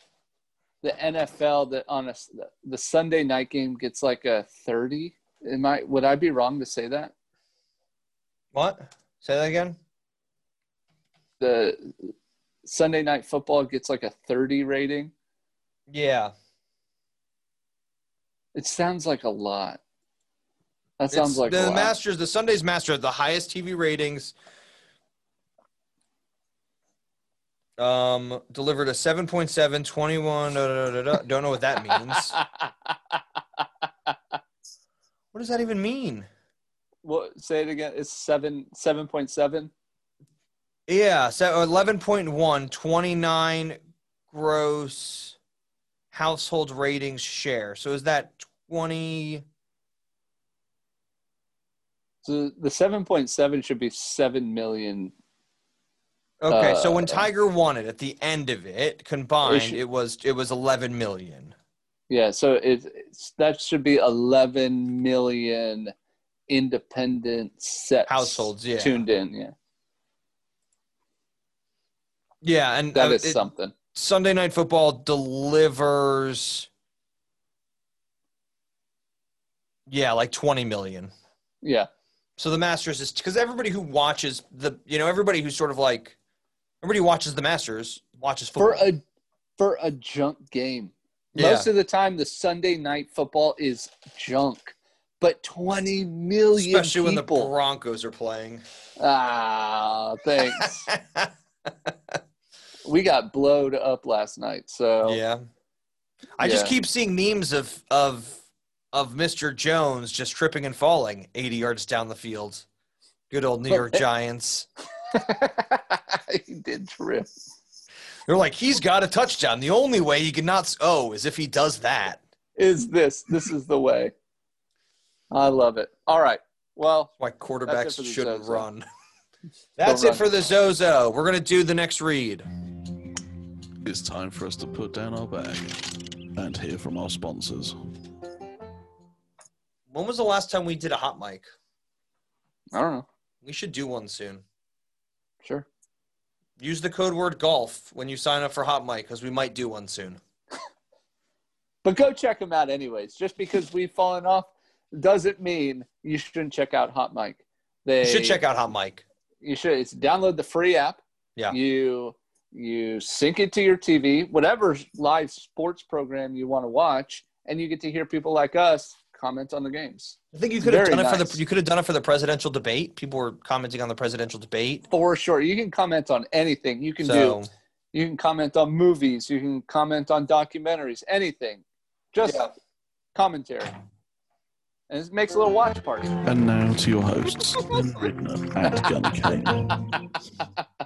the NFL that on a s- the Sunday night game gets like a thirty. Am I would I be wrong to say that? What? Say that again? the Sunday night football gets like a 30 rating. Yeah. It sounds like a lot. That It's- sounds like the a lot. Masters, the Sunday's Master had the highest TV ratings. Um, delivered a 7.7, 21, da, da, da, da, da. don't know what that means. what does that even mean? what, say it again. It's seven, 7.7. Yeah, so 11.1, 29 gross household ratings share. So is that 20? So the 7.7 should be 7 million. Okay, so when Uh, Tiger won it at the end of it combined, should- it was it was 11 million. Yeah. So it, it's, that should be 11 million independent sets. Households, yeah. Tuned in. Yeah. Yeah, and That uh, is it- something. Sunday Night Football delivers, yeah, like 20 million. Yeah. So the Masters is because everybody who watches the, you know, everybody who's sort of like, everybody who watches the Masters watches For football. a, for a junk game. yeah. Most of the time, the Sunday night football is junk, but 20 million Especially when the people. Broncos are playing. ah, thanks. we got blowed up last night, so yeah. I just Yeah. keep seeing memes of, of, of Mr. Jones just tripping and falling 80 yards down the field. Good old New York Giants. he did trip. They're like, he's got a touchdown. The only way he can not oh is if he does that. Is this? This is the way. I love it. All right. Well, Why That's it quarterbacks for the shouldn't Zozo. run. That's Don't it for the Zozo. We're gonna do the next read. It's time for us to put down our bag and hear from our sponsors. When was the last time we did a hot mic? I don't know. We should do one soon. Sure. Use the code word golf when you sign up for hot mic because we might do one soon. But go check him out anyways. Just because we've fallen off doesn't mean you shouldn't check out Hot Mike. They You should check out hot mic. you should it's download the free app Yeah. you you sync it to your tv whatever live sports program you want to watch and you get to hear people like us comment on the games I think you could have Very done it for nice. the you could have done it for the presidential debate. People were commenting on the presidential debate. for sure you can comment on anything you can so do you can comment on movies you can comment on documentaries anything just Yeah. commentary and it makes a little watch party And now to your hosts, Lynn Ridner and Gunn Kane.